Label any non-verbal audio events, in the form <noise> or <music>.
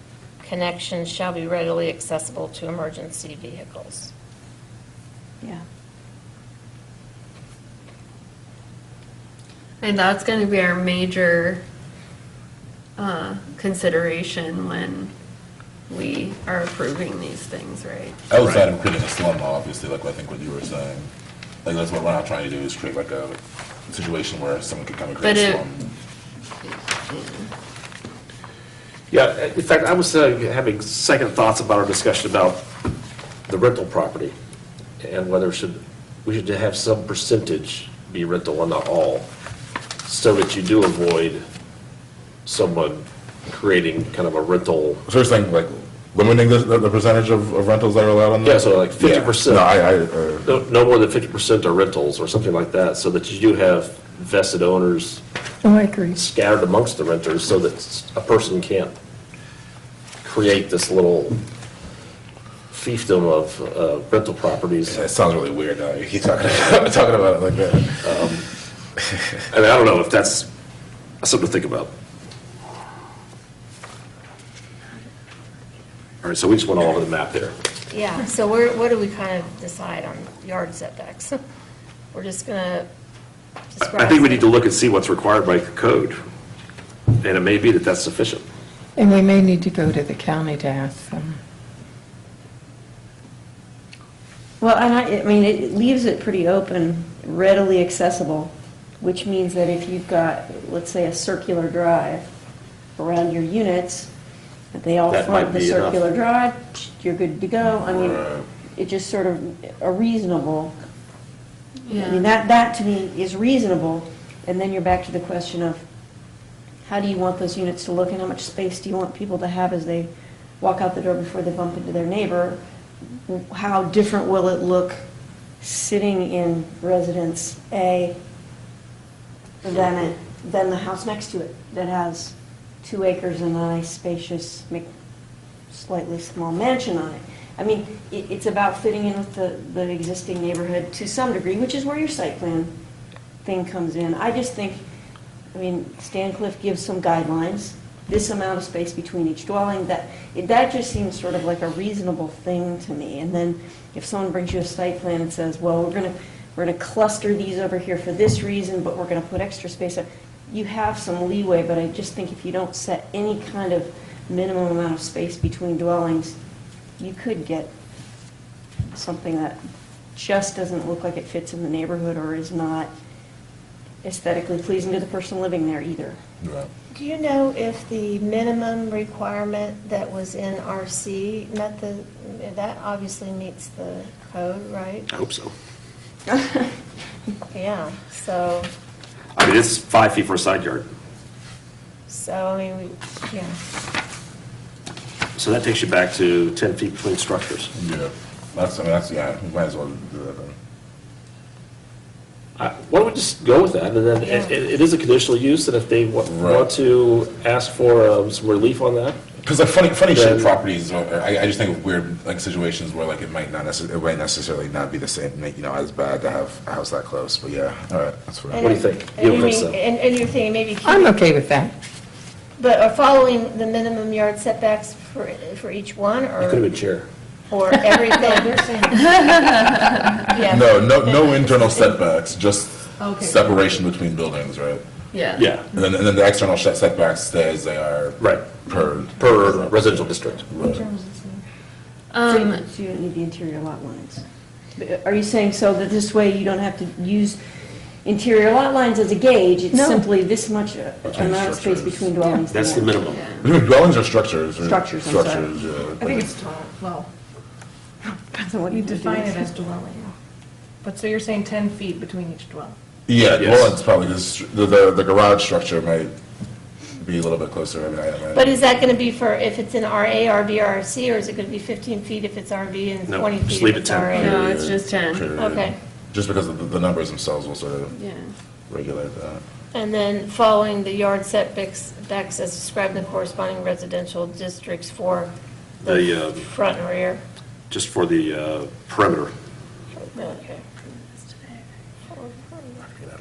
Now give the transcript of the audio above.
connections, shall be readily accessible to emergency vehicles. Yeah. And that's going to be our major uh, consideration when we are approving these things, right? Outside of creating a slum, obviously, like I think what you were saying, like that's what we're not trying to do is create like a situation where someone could come and create But a it- slum. Yeah, in fact, I was uh, having second thoughts about our discussion about the rental property and whether should, we should have some percentage be rental and not all, so that you do avoid someone creating kind of a rental, So you're saying like limiting the, the the percentage of of rentals that are allowed on the? Yeah, so like 50%. No, I, I, uh, no no more than 50% are rentals or something like that, so that you do have vested owners Oh, I agree. scattered amongst the renters so that a person can't create this little fiefdom of uh, rental properties. it sounds really weird now, you keep talking, talking about <laughs> it like that. I mean, I don't know if that's something to think about. All right, so we just went all over the map there. Yeah, so where, what do we kind of decide on yard setbacks? <laughs> We're just gonna. I think we need to look and see what's required by code, and it may be that that's sufficient. And we may need to go to the county to ask them. Well, and I, I mean, it leaves it pretty open, readily accessible, which means that if you've got, let's say, a circular drive around your units, that they all That front might the be enough. circular drive, you're good to go. I Right. mean, it just sort of, a reasonable, I mean, Yeah. that, that to me is reasonable. And then you're back to the question of, how do you want those units to look and how much space do you want people to have as they walk out the door before they bump into their neighbor? How different will it look sitting in residence A than, it- than the house next to it that has two acres and a nice spacious, ma- slightly small mansion on it? I mean, it, it's about fitting in with the, the existing neighborhood to some degree, which is where your site plan thing comes in. I just think, I mean, Stancliff gives some guidelines, this amount of space between each dwelling, that, that just seems sort of like a reasonable thing to me. And then if someone brings you a site plan and says, well, we're gonna, we're gonna cluster these over here for this reason, but we're gonna put extra space up, you have some leeway, but I just think if you don't set any kind of minimum amount of space between dwellings, you could get something that just doesn't look like it fits in the neighborhood or is not aesthetically pleasing to the person living there either. Right. Do you know if the minimum requirement that was in RC met the, that obviously meets the code, right? I hope so. Yeah, so, I mean, it's five feet for a side yard, so, I mean, we, yeah, so that takes you back to 10 feet between structures. Yeah, that's, I mean, that's, yeah, we might as well do that then. I- Why don't we just go with that, and then, it it- it is a conditional use, and if they wa- Right. want to ask for um, some relief on that, Because like funny, funny shaped Then- properties, are- I, I just think of weird like situations where like it might not necessarily, it might necessarily not be the same, make, you know, as bad to have a house that close, but yeah, all right, that's fair. And- What do you think? And You you don't think mean- so? and, and you're thinking maybe I'm keeping, okay with that. but are following the minimum yard setbacks for, for each one, you could have or, been chair. or everything? <laughs> Yeah. No, no, no internal setbacks, just separation between buildings, right? Yeah. Yeah, And then, and then the external set- setbacks stay as they are. Right. Per. per residential district. Right. So you- so you don't need the interior lot lines. But Are you saying so that this way you don't have to use interior lot lines as a gauge? It's No. simply this much uh, Between amount of space structures. between dwellings? That's the Yeah. minimum. Between Dwellings or structures? or- Structures, I'm sorry. Structures, yeah. I think it's, tall. well, So what do you do define with it as dwelling. But so you're saying 10 feet between each dwelling? Yeah, Yes. dwellings probably, just- the, the, the garage structure might be a little bit closer, I mean, I imagine. But is that gonna be for, if it's an RA, RB, or RC, or is it gonna be fifteen feet if it's RV and No, twenty just feet leave if it it's 10. RA? No, it's just 10. Period. Okay. Just because of the, the numbers themselves will sort of Yeah. regulate that. And then following the yard setbacks backs as described in the corresponding residential districts for The, the um, front and rear. just for the uh, perimeter. Okay.